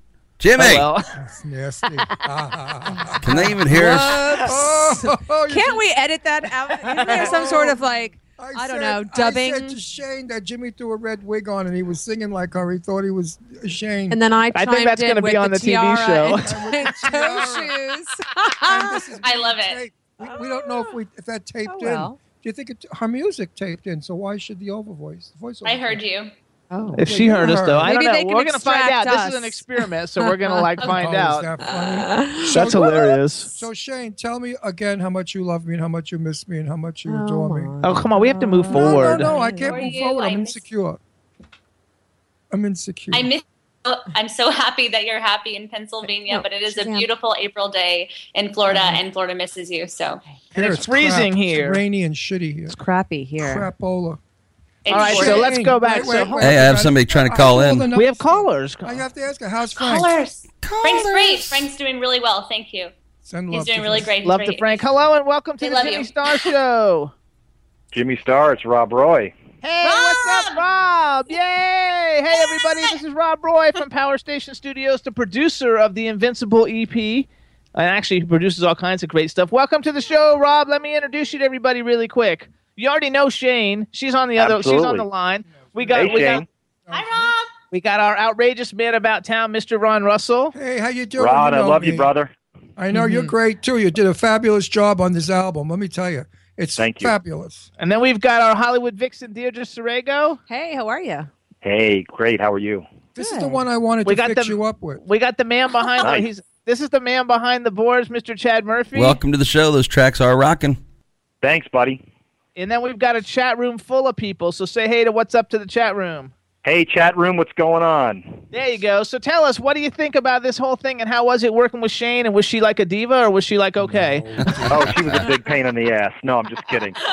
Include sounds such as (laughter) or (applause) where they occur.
Jimmy, Oh, well. (laughs) That's nasty. (laughs) can they even hear us? Oh, Can't we edit that out? Isn't there some sort of like I, don't said- know I dubbing? said to Shayne that Jimmy threw a red wig on and he was singing like her. He thought he was Shayne. And then I I think that's gonna be with on the TV show. and And with the toe shoes. And I love it. taped. We, we don't know if we if that taped Oh, well. in. Do you think it, her music taped in? So why should the over voice? The voice I heard you. Oh. If Yeah, she heard us heard. though, I Maybe don't know. We're gonna find out. extract This is an experiment, so we're gonna like (laughs) find Oh, out. that funny? (laughs) That's hilarious. So Shayne, tell me again how much you love me and how much you miss me and how much you Oh, adore me. Oh come on, we have to move forward. no, no, I can't move forward. I I'm insecure. I'm insecure. I miss. Oh, I'm so happy that you're happy in Pennsylvania, No, but it is a Shazam. beautiful April day in Florida, mm-hmm. and Florida misses you. So And Here it's freezing crap. here. It's rainy and shitty here. It's crappy here. Crapola. it's All right, so let's go back. Wait, So wait, wait. Hey, I have somebody trying to call in. we have callers. I have to ask her, how's Frank? Callers. Frank's great. Frank's doing really well. Thank you. Send He's doing really Frank. great. He's Love to Frank. Hello and welcome to We the love Jimmy you. Star (laughs) Show. Jimmy Star, it's Rob Roy. Hey, what's up, Rob? Yay! Hey, everybody, this is Rob Roy from Power Station Studios, the producer of the Invincible EP. And uh, actually, he produces all kinds of great stuff. Welcome to the show, Rob. Let me introduce you to everybody really quick. You already know Shayne. She's on the other. She's on the line. We got. Hey, we Shayne. got. Hi, Rob. We got our outrageous man about town, Mr. Ron Russell. Hey, how you doing? Rod, You I know love you, brother. I know you're mm-hmm. great too. You did a fabulous job on this album. Let me tell you, it's Thank you. fabulous. And then we've got our Hollywood vixen, Deirdre Sorego. Hey, how are you? Hey, great. How are you? This is the one I wanted We to got fix the- you up with. We got the man behind. Nice. He's this is the man behind the boards, Mr. Chad Murphy. Welcome to the show. Those tracks are rocking. Thanks, buddy. And then we've got a chat room full of people. So say hey to what's up to the chat room. Hey, chat room, what's going on? There you go. So tell us, what do you think about this whole thing, and how was it working with Shayne? And was she like a diva, or was she like okay? (laughs) Oh, she was a big pain in the ass. No, I'm just kidding.